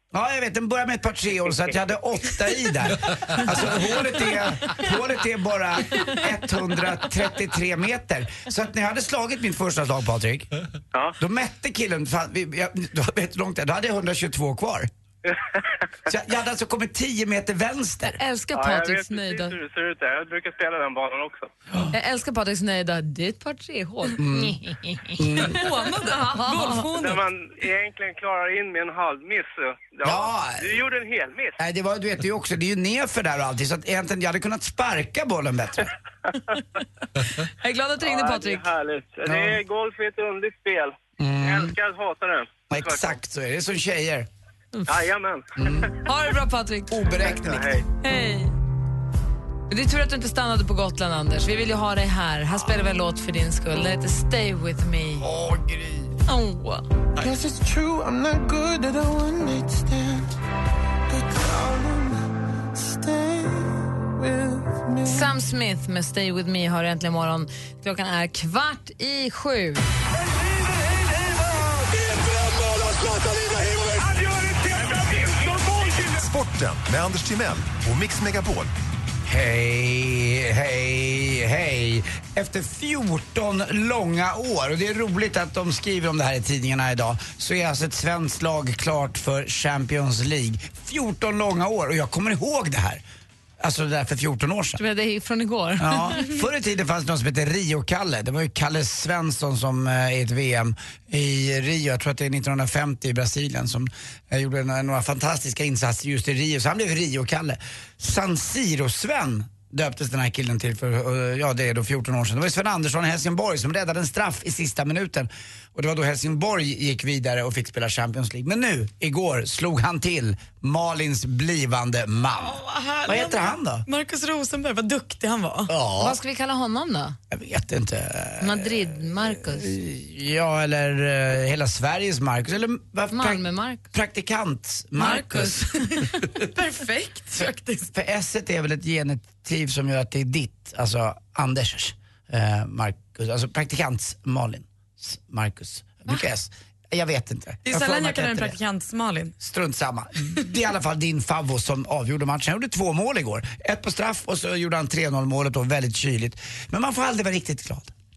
Ja, jag vet. Den började med ett par tre år så att jag hade åtta i där. Alltså hålet är, hålet är bara 133 meter. Så att när jag hade slagit mitt första slag, Patrik, Ja. då mätte killen, fan, vi, jag, då, vet du hur långt jag, då hade jag 122 kvar. Så jag, jag hade alltså kommit 10 meter vänster. Älskar Ja, jag vet Patriks precis nöjda. hur det ser ut där. Jag brukar spela den banan också. Jag älskar Patriks nöjda. Det är ett par tre Mm. hål. Hånade han? Där Golfhånet? man egentligen klarar in med en halvmiss. eh, Ja, Ja. Du gjorde en hel miss. Nej, det var du vet det är ju också, det är ju nerför där och allting så att egentligen, jag hade kunnat sparka bollen bättre. Jag är glad att du ringde Patrik. Mm. Ja, det är härligt. Det är golf är ett underligt spel. Jag älskar att hata det. Ja, Exakt så är det, det är som tjejer. Jajamän. Ha det bra Patrik. Oberäkneligt. Hej. Hej. Det är tur att du inte stannade på Gotland, Anders. Vi vill ju ha dig här. Här spelar vi en låt för din skull. Den heter Stay with me. Åh, Gry. Guess it's true, I'm not good at a one night stand. But darling, stay with me. Sam Smith med Stay with me har äntligen morgon. Klockan är kvart i sju. Sporten med Anders Timell och Mix Megapol. Hej, hej, hej. Efter 14 långa år, och det är roligt att de skriver om det här i tidningarna idag, så är alltså ett svenskt lag klart för Champions League. 14 långa år och jag kommer ihåg det här. Alltså det där för 14 år sedan. Du menar, det är från igår? Ja, förr i tiden fanns det någon som hette Rio-Kalle. Det var ju Kalle Svensson som eh, i ett VM i Rio, jag tror att det är 1950 i Brasilien, som eh, gjorde några, några fantastiska insatser just i Rio. Så han blev Rio-Kalle. San Siro-Sven döptes den här killen till för, eh, ja det är då 14 år sedan. Det var ju Sven Andersson i Helsingborg som räddade en straff i sista minuten. Och det var då Helsingborg gick vidare och fick spela Champions League. Men nu, igår, slog han till Malins blivande man. Vad heter han då? Markus Rosenberg, vad duktig han var. Ja. Vad ska vi kalla honom då? Jag vet inte. Madrid-Marcus? Ja, eller eh, hela Sveriges Marcus. Eller varför prak- Malmö-Marcus? praktikant Marcus. Perfekt faktiskt. För S är väl ett genitiv som gör att det är ditt, alltså Anders eh, Marcus. Alltså praktikants Malin S- Marcus. Mycket S. Jag vet inte. Ah. Det är har för sällan mig jag att kallar en heter det. praktikant Malin. Strunt samma. Det är i alla fall din favvo som avgjorde matchen. Han gjorde två mål igår. Ett på straff och så gjorde han 3-0 målet då, väldigt kyligt. Men man får aldrig vara riktigt glad.